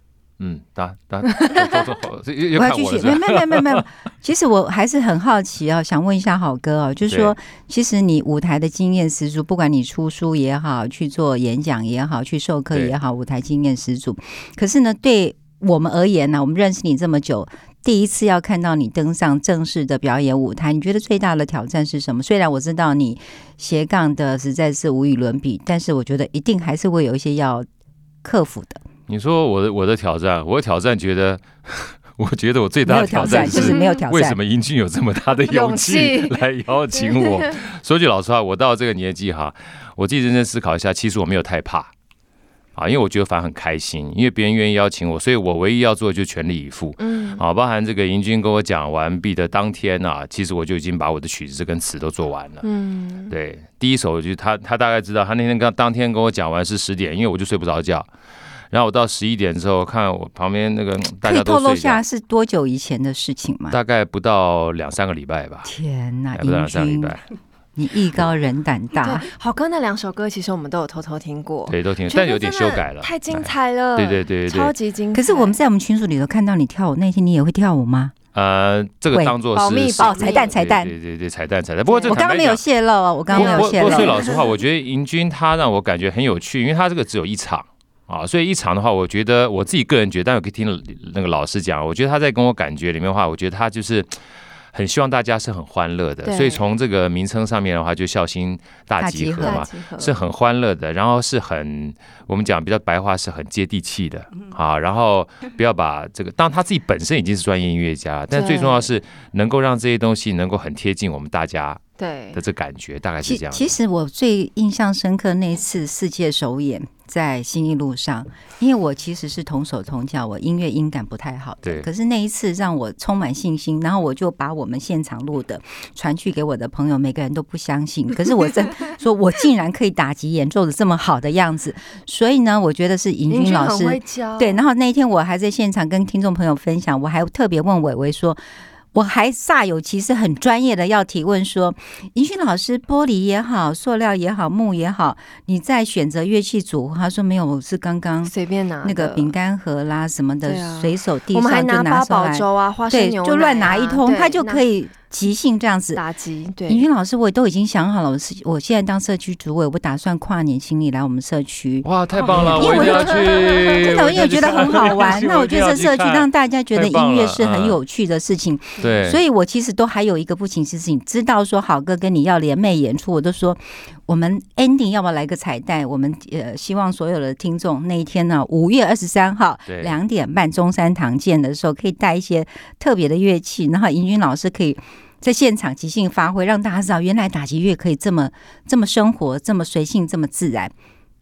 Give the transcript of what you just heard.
嗯，打打，走走走走，又又看继我续了，是没吧？有没有没有没有没有。 其实我还是很好奇哦，想问一下好 哥哦，就是说，其实你舞台的经验十足，不管你出书也好，去做演讲也好，去授课也好，舞台经验十足。可是呢，对我们而言呢、我们认识你这么久，第一次要看到你登上正式的表演舞台，你觉得最大的挑战是什么？虽然我知道你斜杠的实在是无与伦比，但是我觉得一定还是会有一些要克服的。你说我的我的挑战，我的挑战觉得，我觉得我最没大有的挑挑战战就是是没有挑为战什。么英俊有这么大的勇勇气气来邀 请我？ 说句老实话，我到这个年纪哈，我自己认真思考一下，其实我没有太怕啊，因为我觉得反而很开心，因为别人愿意邀请我，所以我唯一要做的就是全力以赴。 嗯，啊，包含这个银军跟我讲完毕的当天啊，其实我就已经把我的曲子跟词都做完了。嗯，对，第一首就是他，他大概知道，他那天刚当天跟我讲完是十点，因为我就睡不着觉。然后我到十一点之后，看我旁边那个嗯大可以家透都露睡觉，下是多久以前的事情吗？大概不到两三个礼拜吧，天啊呐，还不到英两三个礼军，拜，你艺高人胆大，对，好歌那两首歌其实我们都有偷偷听过，对，都挺，觉得但有点修真的改了，太精哎。彩了，对对对对超对，级精彩。可是我们在我们群组里头看到你跳舞那天，你也会跳舞吗？呃，这个会当做保是密是保哦，彩蛋密彩蛋，对对对对，彩蛋彩蛋。不过这我坦刚白刚没有讲泄露哦，我刚不刚没有不泄不过说露。老实话，我觉得银军他让我感觉很有趣，因为他这个只有一场啊，所以一场的话，我觉得我自己个人觉得，但我可以听那个老师讲，我觉得他在跟我感觉里面的话，我觉得他就是。很希望大家是很欢乐的，对所以从这个名称上面的话，就孝心大大集集合合嘛大，集合是很欢乐的，然后是很我们讲比较白话是很接地气的嗯啊，然后不要把这个，当然他自己本身已经是专业音乐家，但最重要是能够让这些东西能够很贴近我们大家对的这感觉，大概是其这样子。其实我最印象深刻那一次世界首演在新一路上，因为我其实是同手同脚，我音乐音感不太好的，对可是那一次让我充满信心，然后我就把我们现场录的传去给我的朋友，每个人都不相 信，可是我真说我竟然可以打击演奏的这么好的样子，所以呢，我觉得是尹林军君老师很会哦教，对，然后那一天我还在现场跟听众朋友分享，我还特别问伟伟说。我还煞有其事，很专业的要提问说，银勋老师，玻璃也好，塑料也好，木也好，你在选择乐器组，他说没有，我是刚刚随便拿那个的饼，干盒啦什么的对，啊随手地我们还上就拿八拿出宝来，粥啊，花生对，牛就乱奶拿啊一通，对他就可那以即兴这样子。打击。对，银勋老师，我都已经想好了，我是我现在当社区主委，我打算跨年请你来我们社区，哇，太棒了！哦因为我一定要去，真的，因为觉得很好玩。那我觉得这社区让大家觉得太棒音了嗯乐是很有趣的事情，嗯对，所以以我其实都还有一个不情之请，知道说好哥跟你要联袂演出，我都说我们 ending 要不要来个彩蛋？我们呃希望所有的听众那一天呢，五月二十三号对两点半中山堂见的时候，可以带一些特别的乐器，然后银军老师可以。在现场即兴发挥，让大家知道原来打击乐可以这么这么生活，这么随性，这么自然，